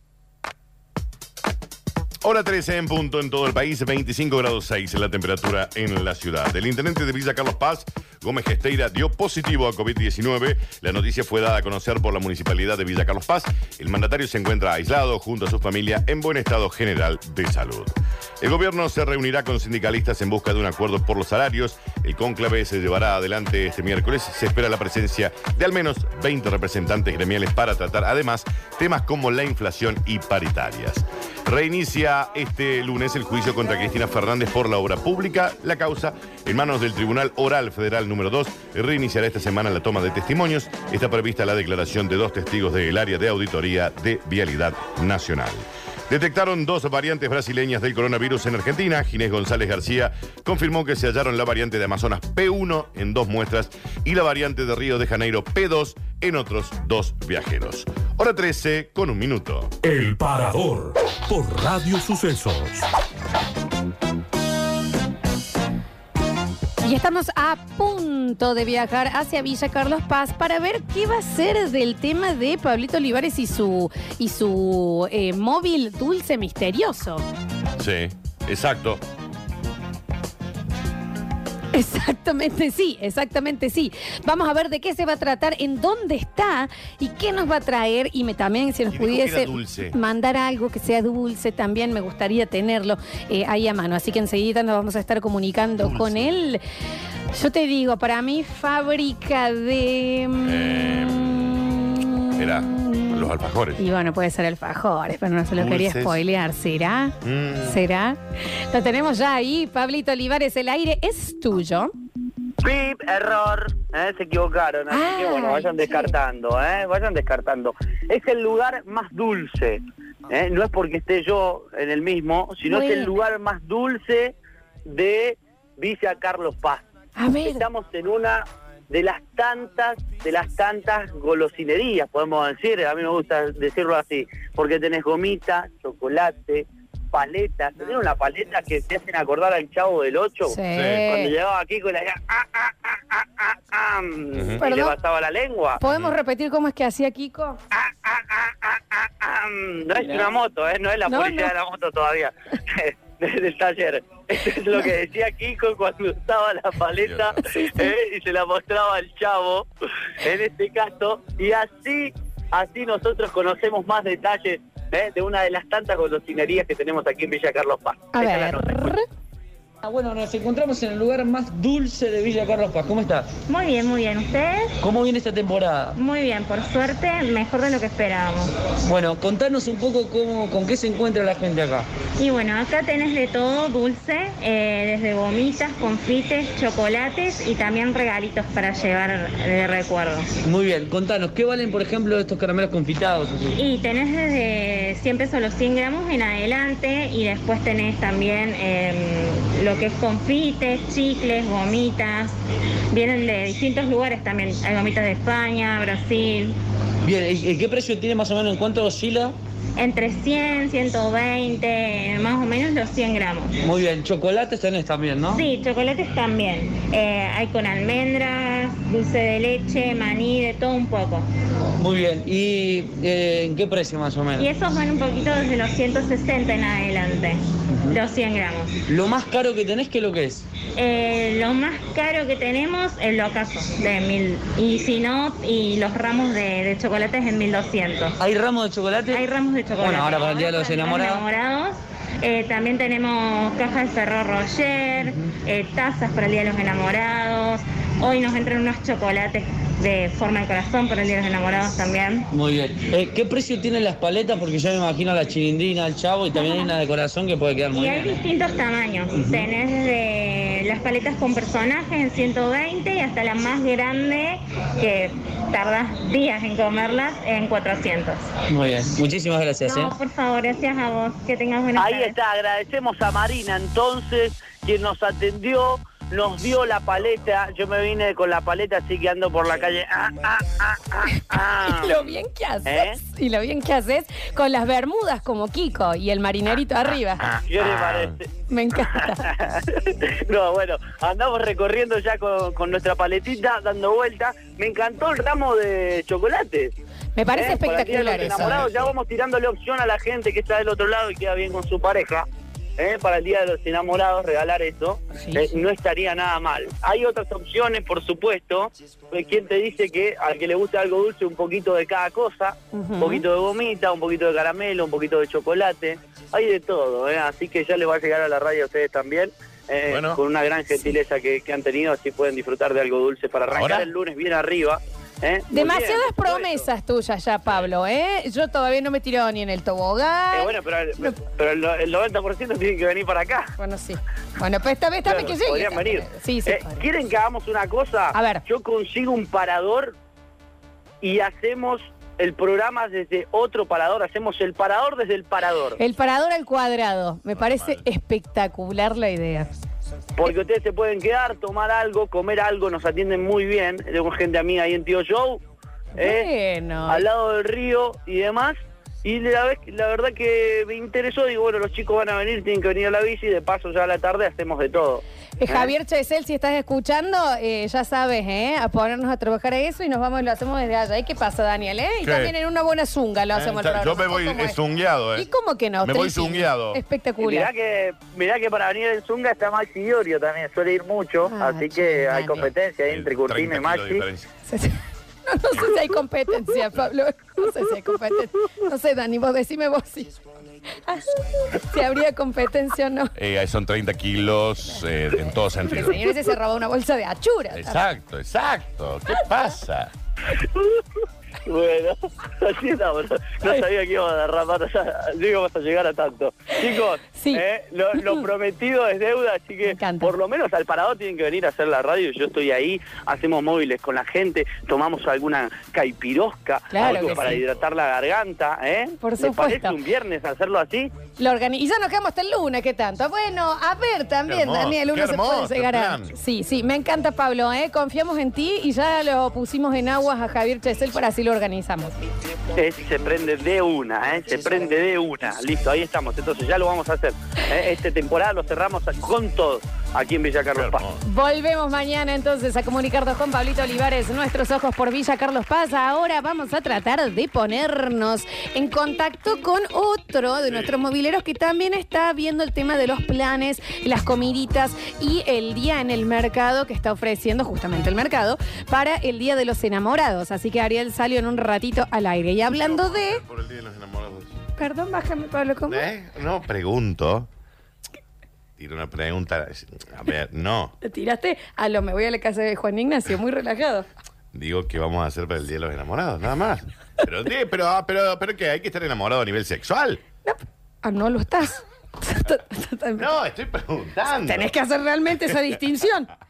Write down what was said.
Hora 13 en punto en todo el país, 25 grados 6 la temperatura en la ciudad. El intendente de Villa Carlos Paz, Gómez Gesteira, dio positivo a COVID-19. La noticia fue dada a conocer por la municipalidad de Villa Carlos Paz. El mandatario se encuentra aislado junto a su familia en buen estado general de salud. El gobierno se reunirá con sindicalistas en busca de un acuerdo por los salarios. El cónclave se llevará adelante este miércoles. Se espera la presencia de al menos 20 representantes gremiales para tratar además temas como la inflación y paritarias. Reinicia este lunes el juicio contra Cristina Fernández por la obra pública. La causa, en manos del Tribunal Oral Federal número 2, reiniciará esta semana la toma de testimonios. Está prevista la declaración de dos testigos del área de auditoría de Vialidad Nacional. Detectaron dos variantes brasileñas del coronavirus en Argentina. Ginés González García confirmó que se hallaron la variante de Amazonas P1 en dos muestras y la variante de Río de Janeiro P2 en otros dos viajeros. Hora 13 con un minuto. El Parador por Radio Sucesos. Y estamos a punto de viajar hacia Villa Carlos Paz para ver qué va a ser del tema de Pablito Olivares y su, y su eh, móvil dulce misterioso. Sí, exacto. Exactamente sí, exactamente sí. Vamos a ver de qué se va a tratar, en dónde está y qué nos va a traer. Y me, también si nos dijo que era pudiese dulce. mandar algo que sea dulce, también me gustaría tenerlo eh, ahí a mano. Así que enseguida nos vamos a estar comunicando con él. Yo te digo, para mí fábrica de... mm, Era Eh, los alfajores. Y bueno, puede ser alfajores, pero no se lo quería Dulces. spoilear. ¿Será? Mm. ¿Será? Lo tenemos ya ahí, Pablito Olivares. El aire es tuyo. Pip, error. Eh, Se equivocaron, así que bueno, vayan descartando, eh, vayan descartando. Es el lugar más dulce. eh, No es porque esté yo en el mismo, sino es el Bueno. lugar más dulce de Villa Carlos Paz. Estamos en una de las tantas, de las tantas golosinerías, podemos decir, a mí me gusta decirlo así, porque tenés gomita, chocolate, paletas, tenés una paleta que te hacen acordar al chavo del 8, Sí. cuando llegaba aquí con la ah, ah, ah, ah, ah, ah, y le Perdón. pasaba la lengua. ¿Podemos repetir cómo es que hacía Kiko? Ah, no es una moto, ¿eh? no es la No, policía no. de la moto todavía, del taller. Esto es lo que decía Kiko cuando usaba la paleta ¿eh? y se la mostraba al chavo, en este caso. Y así, así nosotros conocemos más detalles ¿eh? de una de las tantas golosinerías que tenemos aquí en Villa Carlos Paz. A Esta es la ver. nota. Ah, bueno, nos encontramos en el lugar más dulce de Villa Carlos Paz. ¿Cómo está? Muy bien, muy bien. ¿Ustedes? ¿Cómo viene esta temporada? Muy bien, por suerte, mejor de lo que esperábamos. Bueno, contanos un poco cómo, con qué se encuentra la gente acá. Y bueno, acá tenés de todo dulce, eh, desde gomitas, confites, chocolates y también regalitos para llevar de recuerdo. Muy bien, contanos, ¿qué valen, por ejemplo, estos caramelos confitados? Y tenés desde siempre solo 100 gramos en adelante y después tenés también eh, lo que es confites, chicles, gomitas. Vienen de distintos lugares también. Hay gomitas de España, Brasil. Bien, ¿y y qué precio tiene más o menos? ¿En cuánto oscila? Entre 100, 120, más o menos los 100 gramos. Muy bien, chocolates tenés también, ¿no? Sí, chocolates también. Eh, hay con almendras, dulce de leche, maní, de todo un poco. Muy bien, ¿y eh, en qué precio más o menos? Y esos van un poquito desde los 160 en adelante, los 100 gramos. Lo más caro que tenés, ¿qué es lo que es? Eh, lo más caro que tenemos, el ocaso, de mil. Y si no, y los ramos de, de chocolates en 1200. ¿Hay ramos de chocolate? Hay ramos de chocolate. Bueno, ahora para el Día de los Enamorados. enamorados. Eh, también tenemos cajas de Ferrero Roger, eh, tazas para el Día de los Enamorados, Hoy nos entran unos chocolates de forma de corazón para el Día de los Enamorados también. Muy bien. Eh, ¿Qué precio tienen las paletas? Porque yo me imagino la chilindrina, al chavo y también hay una de corazón que puede quedar muy Y hay bien. distintos tamaños. Tenés de las paletas con personajes en 120 y hasta la más grande que tardas días en comerlas en 400. Muy bien. Muchísimas gracias. ¿eh? No, por favor, gracias a vos. Que tengas buenas Ahí está, pues, agradecemos a Marina entonces, quien nos atendió, nos dio la paleta. Yo me vine con la paleta, así que ando por la calle. Ah, ah, ah, ah, ¿Eh? ah. Y lo bien que haces. ¿Eh? Y lo bien que haces con las bermudas como Kiko y el marinerito arriba. ¿Qué Ah. le parece? Me encanta. No, bueno, andamos recorriendo ya con, con nuestra paletita, dando vueltas. Me encantó el ramo de chocolate. ¿Eh? Me parece Para el Día de los espectacular eso. Enamorados, ya vamos tirándole opción a la gente que está del otro lado y queda bien con su pareja. ¿eh? Para el Día de los Enamorados, regalar eso eh, no estaría nada mal. Hay otras opciones, por supuesto. Eh, ¿Quién te dice que al que le gusta algo dulce, un poquito de cada cosa? Un poquito de gomita, un poquito de caramelo, un poquito de chocolate. Hay de todo, ¿eh? así que ya les va a llegar a la radio a ustedes también. eh, Bueno. Con una gran gentileza que, que han tenido, así pueden disfrutar de algo dulce para arrancar Ahora. el lunes bien arriba. ¿eh? Muy bien. Demasiadas promesas tuyas ya, Pablo, ¿eh? Yo todavía no me tiro ni en el tobogán. Eh, bueno, pero, el- pero el, no- el 90% tienen que venir para acá. Bueno, sí. Bueno, pues esta vez dame que llegue. Podrían venir. Sí, sí. Eh, ¿Quieren que hagamos una cosa? A ver. Yo consigo un parador y hacemos el programa desde otro parador. Hacemos el parador desde el parador. El parador al cuadrado. Me parece espectacular la idea. Porque ustedes se pueden quedar, tomar algo, comer algo. Nos atienden muy bien. Tengo gente amiga ahí en Tío Joe. ¿eh? Bueno. Al lado del río y demás. Y la, vez, la verdad que me interesó. Digo, bueno, los chicos van a venir, tienen que venir a la bici. De paso, ya a la tarde hacemos de todo. Eh, Javier Chesel, si estás escuchando, eh, ya sabes, ¿eh? A ponernos a trabajar a eso y nos vamos y lo hacemos desde allá. ¿Y qué pasa, Daniel? eh? Y ¿Qué? también en una buena zunga lo hacemos el Está- Yo programa. me voy ¿Cómo eh, es? zungueado, ¿eh? ¿Y cómo que no? Me voy Tres hijos. zungueado. Espectacular. Y Mirá que, mirá que para venir el Zunga está Maxi Iorio también, suele ir mucho, Ah, así que hay competencia ahí entre Curtino y 30 kilos de Maxi. diferencia. No, no sé si hay competencia, Pablo. No sé si hay competencia. No sé, Dani, vos decime vos si, si habría competencia o no. Eh, ahí son 30 kilos eh, en todo El sentido. señor ese se robó una bolsa de achura. Exacto, exacto. ¿Qué pasa? Bueno, así estamos. No sabía que iba a derramar, o sea, no íbamos a llegar a tanto. Chicos, eh, lo, lo prometido es deuda, así que por lo menos al parador tienen que venir a hacer la radio. Yo estoy ahí, hacemos móviles con la gente, tomamos alguna caipirosca, Claro algo que para sí. hidratar la garganta, ¿eh? Por ¿Les supuesto. parece un viernes hacerlo así? Lo organi- y ya nos quedamos hasta el lunes, ¿qué tanto? Bueno, a ver también, Qué hermoso, Daniel, uno qué se hermoso puede llegar a. plan. Sí, sí, me encanta, Pablo, ¿eh? Confiamos en ti y ya lo pusimos en aguas a Javier Chesel para así lo organizamos. Eh, se prende de una, ¿eh? se prende de una. Listo, ahí estamos. Entonces ya lo vamos a hacer. Eh, Esta temporada lo cerramos con todo aquí en Villa Carlos Paz. Volvemos mañana entonces a comunicarnos con Pablito Olivares, nuestros ojos por Villa Carlos Paz. Ahora vamos a tratar de ponernos en contacto con otro de nuestros mobileros que también está viendo el tema de los planes, las comiditas y el día en el mercado que está ofreciendo justamente el mercado para el Día de los Enamorados. Así que Ariel salió en un ratito al aire. Y hablando de... Por el Día de los Enamorados. Perdón, bájame Pablo, ¿cómo? ¿Eh? No, pregunto. Tiro una pregunta. A ver, no. Te tiraste a lo me voy a la casa de Juan Ignacio, muy relajado. Digo que vamos a hacer para el Día de los Enamorados, nada más. Pero, sí, pero, ah, pero, pero que hay que estar enamorado a nivel sexual. Ah, no lo estás. No, estoy preguntando. Tenés que hacer realmente esa distinción.